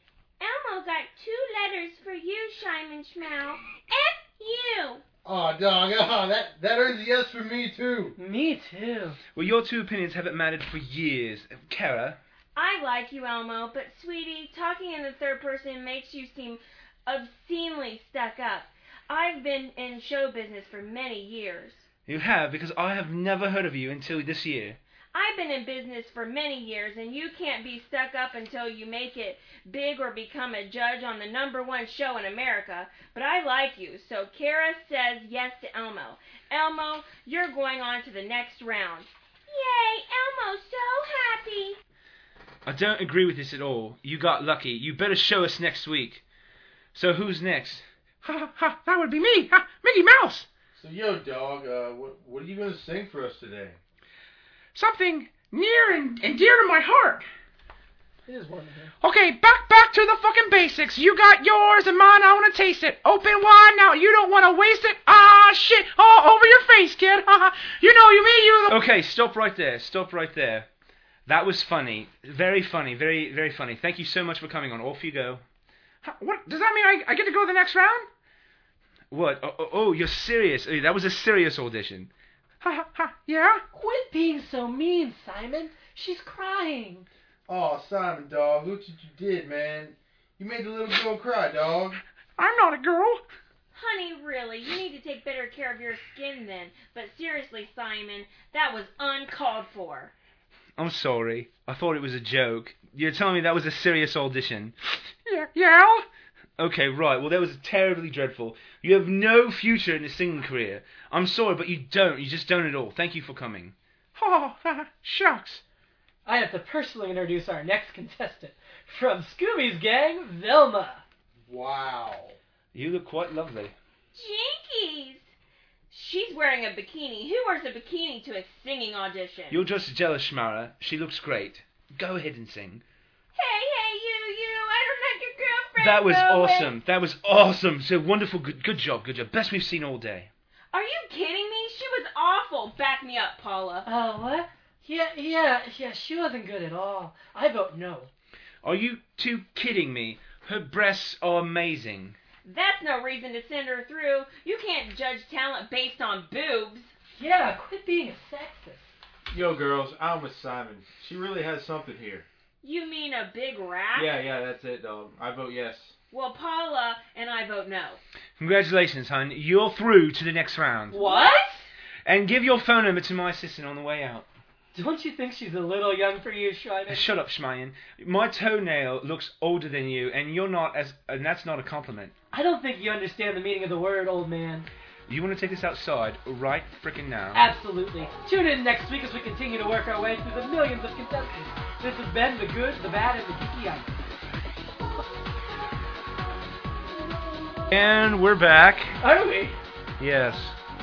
Elmo got two letters for you, Shimon Schmel. F you. Oh, dog. Oh, that, that is a yes for me, too. Me too. Well, your two opinions haven't mattered for years. Kara, I like you, Elmo, but sweetie, talking in the third person makes you seem obscenely stuck up. I've been in show business for many years. you have, because I have never heard of you until this year. I've been in business for many years, and you can't be stuck up until you make it big or become a judge on the number one show in America. But I like you, so Kara says yes to Elmo. Elmo, you're going on to the next round. Yay, Elmo's so happy! I don't agree with this at all. You got lucky. You better show us next week. So who's next? Ha ha ha! That would be me. Ha! Mickey Mouse. So, yo, dog, uh, what, what are you going to sing for us today? Something near and, and dear to my heart. It is wonderful. Okay, back back to the fucking basics. You got yours and mine. I want to taste it. Open wide now. You don't want to waste it. Ah, shit. All over your face, kid. you know you mean you. Okay, stop right there. Stop right there. That was funny. Very funny. Very very funny. Thank you so much for coming on. Off you go. What does that mean? I, I get to go to the next round? What? Oh, oh, oh you're serious. Oh, That was a serious audition. Ha ha ha. Yeah. Quit being so mean, Simon. She's crying. Oh, Simon, dog, look what you did, man. You made the little girl cry, dog. I'm not a girl. Honey, really, you need to take better care of your skin then. But seriously, Simon, that was uncalled for. I'm sorry. I thought it was a joke. You're telling me that was a serious audition? Yeah. Yeah. Okay, right. Well, that was terribly dreadful. You have no future in a singing career. I'm sorry, but you don't. You just don't at all. Thank you for coming. Oh, shucks. I have to personally introduce our next contestant from Scooby's gang, Velma. Wow. You look quite lovely. Jinkies! She's wearing a bikini. Who wears a bikini to a singing audition? You're just jealous, Shmara. She looks great. Go ahead and sing. Hey, hey, you, you! I don't like your girlfriend. That was go away. awesome. That was awesome. So wonderful. Good, good job. Good job. Best we've seen all day. Are you kidding me? She was awful. Back me up, Paula. Oh, what? Yeah, yeah, yeah, she wasn't good at all. I vote no. Are you two kidding me? Her breasts are amazing. That's no reason to send her through. You can't judge talent based on boobs. Yeah, quit being a sexist. Yo, girls, I'm with Simon. She really has something here. You mean a big rat? Yeah, yeah, that's it, dog. I vote yes. Well, Paula and I vote no. Congratulations, hon. You're through to the next round. What? And give your phone number to my assistant on the way out. Don't you think she's a little young for you, Shimon? Shut up, Schmeyen. My toenail looks older than you, and you're not as. And that's not a compliment. I don't think you understand the meaning of the word, old man. You want to take this outside right frickin' now? Absolutely. Tune in next week as we continue to work our way through the millions of contestants. This has been the good, the bad, and the geeky out. And we're back. Are we? Yes.